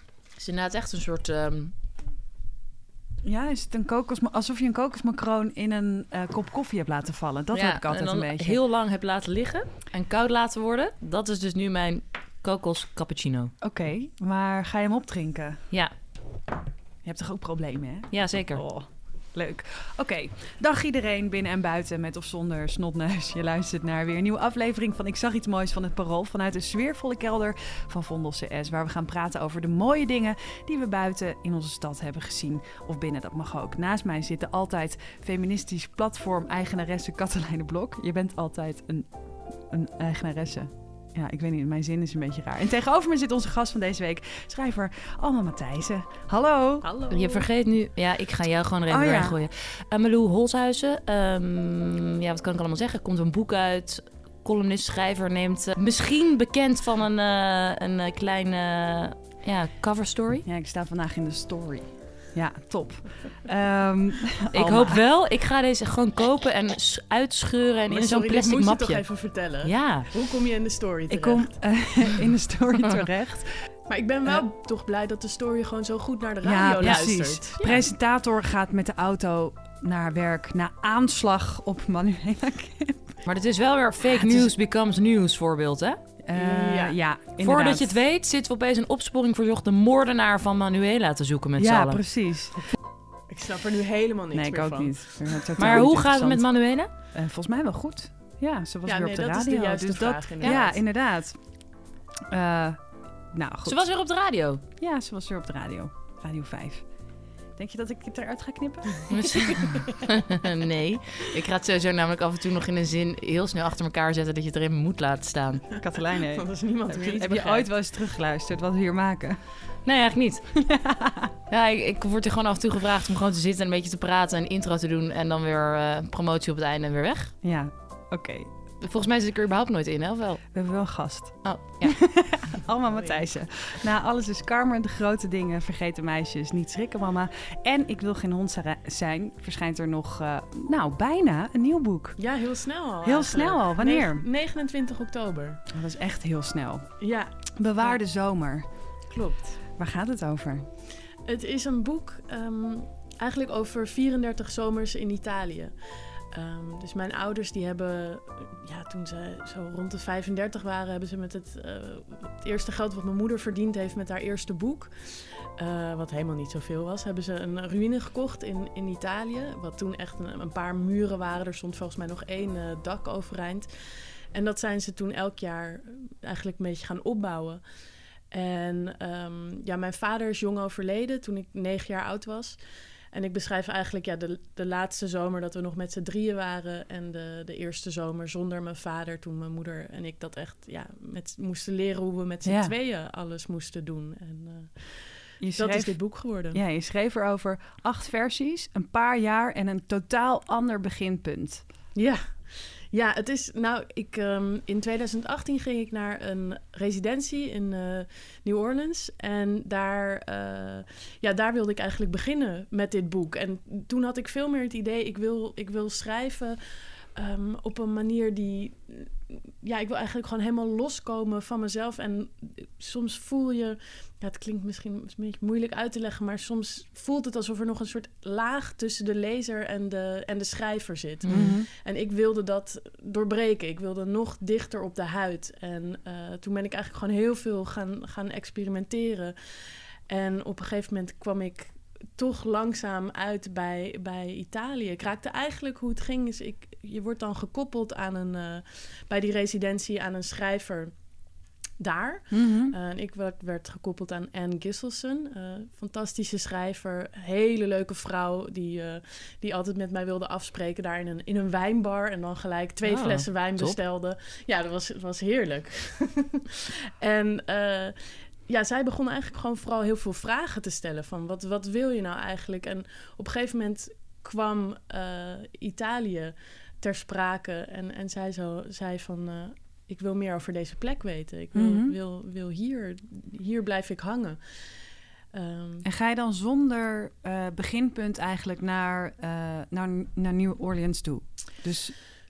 Het is inderdaad echt een soort... ehm, Ja, is het een kokos, alsof je een kokosmacroon in een eh, kop koffie hebt laten vallen. Dat ja, heb ik altijd en een dan beetje. heel lang heb laten liggen en koud laten worden. Dat is dus nu mijn kokos cappuccino. Oké, maar ga je hem opdrinken? Ja, Je hebt toch ook problemen, hè? ja zeker. Oh, leuk. Oké, dag iedereen binnen en buiten met of zonder snotneus. Je luistert naar weer een nieuwe aflevering van Ik zag iets moois van het Parool vanuit de sfeervolle kelder van Vondel CS, waar we gaan praten over de mooie dingen die we buiten in onze stad hebben gezien of binnen. Dat mag ook. Naast mij zit de altijd feministisch platform eigenaresse Katelijne Blok. Je bent altijd een, een eigenaresse. Ja, ik weet niet, mijn zin is een beetje raar. En tegenover me zit onze gast van deze week, schrijver Alma Matthijssen. Hallo. Hallo. Je vergeet nu... Ja, ik ga jou gewoon er even Oh, ja. gooien. Uh, Malou Holshuizen. ehm, ja, wat kan ik allemaal zeggen? Er komt een boek uit. Columnist, schrijver neemt... eh, misschien bekend van een, eh, een eh, kleine ja, cover story. Ja, ik sta vandaag in de story. Ja, top. Ehm, Ik hoop wel. Ik ga deze gewoon kopen en uitscheuren en Maar in zo'n plastic moet je mapje. toch even vertellen. Ja. Hoe kom je in de story ik terecht? kom eh, in de story terecht. Maar ik ben wel toch blij dat de story gewoon zo goed naar de Ja, radio precies. luistert. Ja. Presentator gaat met de auto naar werk na aanslag op Manuela Kim. Maar het is wel weer fake is- news becomes news voorbeeld, hè? Eh, Ja. Voordat je het weet, zitten we opeens een opsporing verzocht de moordenaar van Manuela te zoeken met z'n Ja, precies. Ik snap er nu helemaal niks Nee, ik meer ook van. niet. Maar hoe gaat het met. Manuela? Eh, volgens mij wel goed. Ja, ze was Ja, weer nee, op de dat is de radio. juiste dus vraag, dat, inderdaad. Ja, inderdaad. Eh, nou, goed. Ze was weer op de radio. Ja, ze was weer op de radio. Radio 5. Denk je dat ik het eruit ga knippen? nee. Ik ga het sowieso namelijk af en toe nog in een zin heel snel achter elkaar zetten dat je het erin moet laten staan. Katelijne, Want als niemand heb meer je, heb ooit wel eens teruggeluisterd wat we hier maken? Nee, eigenlijk niet. ja, ik, ik word er gewoon af en toe gevraagd om gewoon te zitten en een beetje te praten en een intro te doen en dan weer eh, promotie op het einde en weer weg. Ja, oké. Volgens mij zit ik er überhaupt nooit in, hè? Of wel? We hebben wel een gast. Oh, ja. Alma Matthijssen. Nou, alles is karma, de grote dingen, vergeten meisjes, niet schrikken mama. En Ik wil geen hond zijn, verschijnt er nog, eh, nou, bijna een nieuw boek. Ja, heel snel al. Heel eigenlijk. snel al. Wanneer? Negen- 29 oktober. Dat is echt heel snel. Ja, Bewaarde zomer. klopt. Waar gaat het over? Het is een boek ehm, eigenlijk over 34 zomers in Italië. Ehm, dus mijn ouders die hebben, ja, toen ze zo rond de 35 waren, hebben ze met het, eh, het eerste geld wat mijn moeder verdiend heeft met haar eerste boek, eh, wat helemaal niet zoveel was, hebben ze een ruïne gekocht in, in Italië. Wat toen echt een, een paar muren waren. Er stond volgens mij nog één eh, dak overeind. En dat zijn ze toen elk jaar eigenlijk een beetje gaan opbouwen. En ehm, ja, mijn vader is jong overleden toen ik negen jaar oud was. En ik beschrijf eigenlijk ja, de, de laatste zomer dat we nog met z'n drieën waren. En de, de eerste zomer zonder mijn vader. Toen mijn moeder en ik dat echt ja, met, moesten leren hoe we met z'n Ja. tweeën alles moesten doen. En eh, Je dat is dit boek geworden. ja, je schreef erover acht versies, een paar jaar en een totaal ander beginpunt. Ja. Ja, het is. Nou, ik, ehm, in 2018 ging ik naar een residentie in eh, New Orleans. En daar, eh, ja, daar wilde ik eigenlijk beginnen met dit boek. En toen had ik veel meer het idee: ik wil, ik wil schrijven ehm, op een manier die. Ja, ik wil eigenlijk gewoon helemaal loskomen van mezelf. En soms voel je. Ja, het klinkt misschien een beetje moeilijk uit te leggen, maar soms voelt het alsof er nog een soort laag tussen de lezer en de, en de schrijver zit. En ik wilde dat doorbreken. Ik wilde nog dichter op de huid. En eh, toen ben ik eigenlijk gewoon heel veel gaan, gaan experimenteren. En op een gegeven moment kwam ik toch langzaam uit bij, bij Italië. Ik raakte eigenlijk hoe het ging. Is ik, je wordt dan gekoppeld aan een, eh, bij die residentie aan een schrijver daar. Mhm. Uh, en ik werd, werd gekoppeld aan Anne Gisselson. eh, fantastische schrijver. Hele leuke vrouw die, eh, die altijd met mij wilde afspreken daar in een, in een wijnbar. En dan gelijk twee Oh, flessen wijn top. bestelde. Ja, dat was, dat was heerlijk. en eh, ja, zij begon eigenlijk gewoon vooral heel veel vragen te stellen. Van wat, wat wil je nou eigenlijk? En op een gegeven moment kwam eh, Italië ter sprake. En, en zij zo, zei van... eh, ik wil meer over deze plek weten. Ik wil, Mhm. wil, wil hier, hier blijf ik hangen. Ehm, En ga je dan zonder eh, beginpunt eigenlijk naar, naar, naar New Orleans toe? Dus